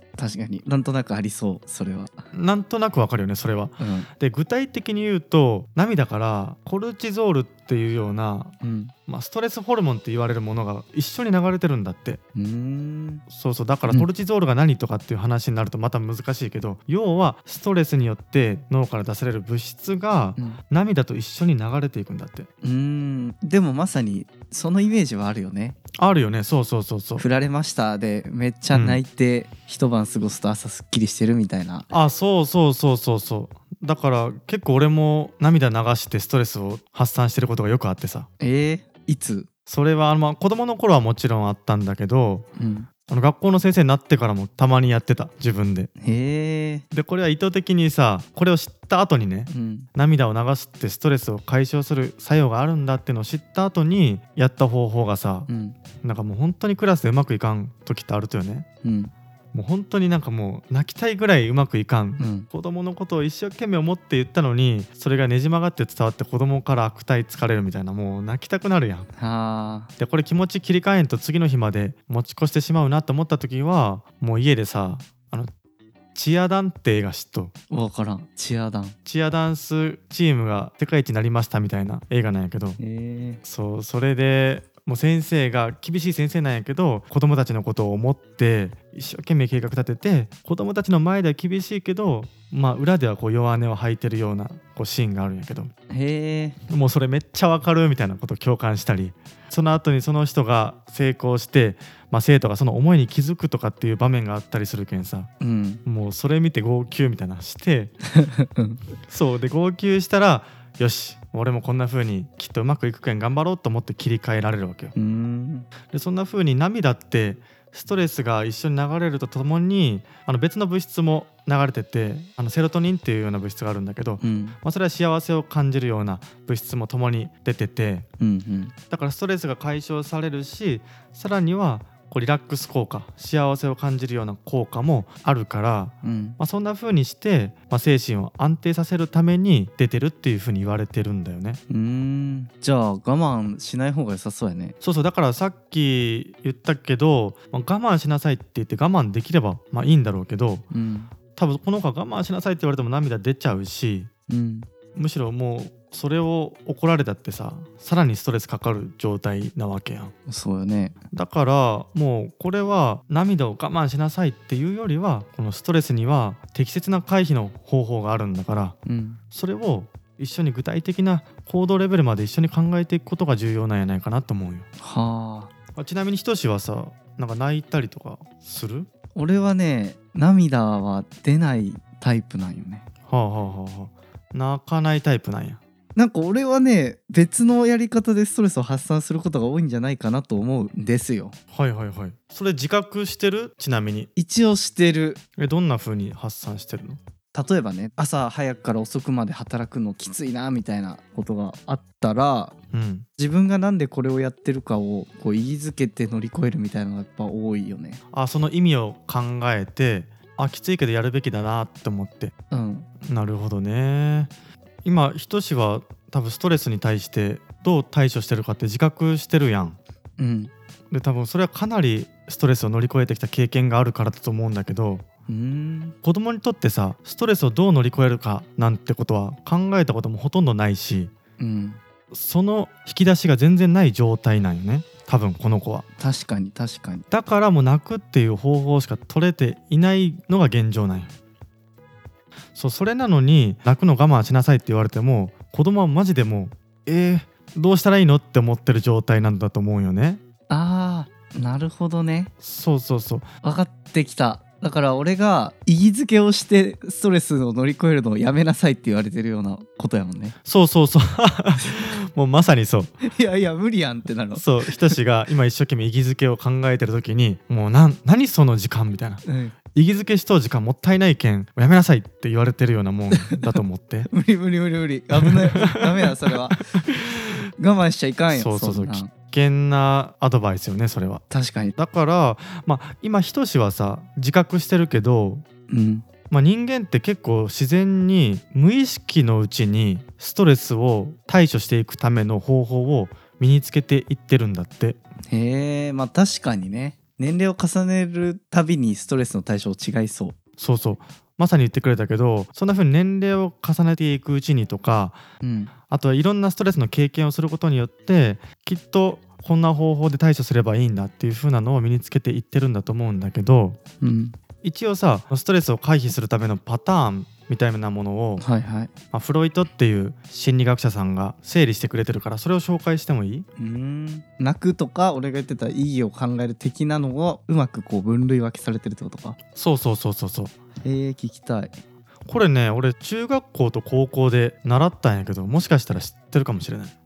確かになんとなくありそうそれは。なんとなくわかるよねそれはうんで具体的に言うと涙からコルチゾールっていうような、うん。まあ、ストレスホルモンって言われるものが一緒に流れてるんだってうーん。そうそうだからうんコルチゾールが何とかっていう話になるとまた難しいけど、要はストレスによって脳から出される物質がうん涙と一緒に流れていくんだってうーんでもまさにそのイメージはあるよねあるよねそうそうそうそう振られましたでめっちゃ泣いて、一晩過ごすと朝すっきりしてるみたいなあそうそうそうそうそうだから結構俺も涙流してストレスを発散してることがよくあってさえー、いつそれはあのまあ子供の頃はもちろんあったんだけどうんあの学校の先生になってからもたまにやってた自分でえでこれは意図的にさこれを知った後にねー、うん涙を流すってストレスを解消する作用があるんだってのを知った後にやった方法がさうんなんかもう本当にクラスでうまくいかん時ってあるとよねうんもう本当になんかもう泣きたいぐらいうまくいかうんん子供のことを一生懸命思って言ったのにそれがねじ曲がって伝わって子供から悪態つかれるみたいなもう泣きたくなるやんあでこれ気持ち切り替えんと次の日まで持ち越してしまうなと思った時はもう家でさあのチアダンって映画知っとうーわからんチアダンチアダンスチームが世界一になりましたみたいな映画なんやけどえそうそれでもう先生が厳しい先生なんやけど子供たちのことを思って一生懸命計画立てて子供たちの前では厳しいけど、まあ、裏ではこう弱音を吐いてるようなこうシーンがあるんやけどー、へえもうそれめっちゃわかるみたいなことを共感したりその後にその人が成功して、まあ、生徒がその思いに気づくとかっていう場面があったりするけんさうんもうそれ見て号泣みたいなのしてそうで号泣したらよし俺もこんな風にきっとうまくいくけん頑張ろうと思って切り替えられるわけようーんでそんな風に涙ってストレスが一緒に流れるとともにあの別の物質も流れててあのセロトニンっていうような物質があるんだけど、うんまあ、それは幸せを感じるような物質もともに出ててうんだからストレスが解消されるしさらにはこうリラックス効果幸せを感じるような効果もあるから、うんうんまあ、そんな風にして、まあ、精神を安定させるために出てるっていう風に言われてるんだよね。うーんじゃあ我慢しない方が良さそうやねそうそうだからさっき言ったけど、まあ、我慢しなさいって言って我慢できればまあいいんだろうけどうん多分この子は我慢しなさいって言われても涙出ちゃうしうんむしろもうそれを怒られたってささらにストレスかかる状態なわけやんそうよねだからもうこれは涙を我慢しなさいっていうよりはこのストレスには適切な回避の方法があるんだからうんそれを一緒に具体的な行動レベルまで一緒に考えていくことが重要なんやないかなと思うよはああちなみにひとしはさなんか泣いたりとかする俺はね涙は出ないタイプなんよねはあはあはあはあ泣かないタイプなんやなんか俺はね別のやり方でストレスを発散することが多いんじゃないかなと思うんですよはいはいはいそれ自覚してるちなみに一応してるえどんな風に発散してるの例えばね朝早くから遅くまで働くのきついなみたいなことがあったらうん自分がなんでこれをやってるかをこう言いづけて乗り越えるみたいなのがやっぱ多いよねあその意味を考えてあきついけどやるべきだなって思ってうんなるほどね今ひとしは多分ストレスに対してどう対処してるかって自覚してるやんうんで多分それはかなりストレスを乗り越えてきた経験があるからだと思うんだけどうーん子供にとってさストレスをどう乗り越えるかなんてことは考えたこともほとんどないしうんその引き出しが全然ない状態なんよね多分この子は確かに確かにだからもう泣くっていう方法しか取れていないのが現状なんよそうそれなのに泣くの我慢しなさいって言われても子供はマジでもうえー、どうしたらいいのって思ってる状態なんだと思うよねあーなるほどねそうそうそう分かってきただから俺が意義づけをしてストレスを乗り越えるのをやめなさいって言われてるようなことやもんねそうそうそう もうまさにそう いやいや無理やんってなるそうひとしが今一生懸命意義づけを考えてる時にもうなん何その時間みたいなうん、意義づけしとう時間もったいないけんやめなさいって言われてるようなもんだと思って 無理無理無理無理危ないダメやそれは我慢しちゃいかんよそうそうそうなん危険なアドバイスよねそれは。確かにだから、まあ、今ひとしはさ自覚してるけど、うんまあ、人間って結構自然に無意識のうちにストレスを対処していくための方法を身につけていってるんだって。へえまあ確かにね年齢を重ねるたびにストレスの対象違いそうそうそうまさに言ってくれたけどそんな風に年齢を重ねていくうちにとかうんあとはいろんなストレスの経験をすることによってきっとこんな方法で対処すればいいんだっていう風なのを身につけていってるんだと思うんだけどうん一応さストレスを回避するためのパターンみたいなものを、はいはいまあ、フロイトっていう心理学者さんが整理してくれてるからそれを紹介してもいいうーん泣くとか俺が言ってた意義を考える的なのをうまくこう分類分けされてるってことかそうそうそうそうそうえー、聞きたいこれね俺中学校と高校で習ったんやけどもしかしたら知ってるかもしれない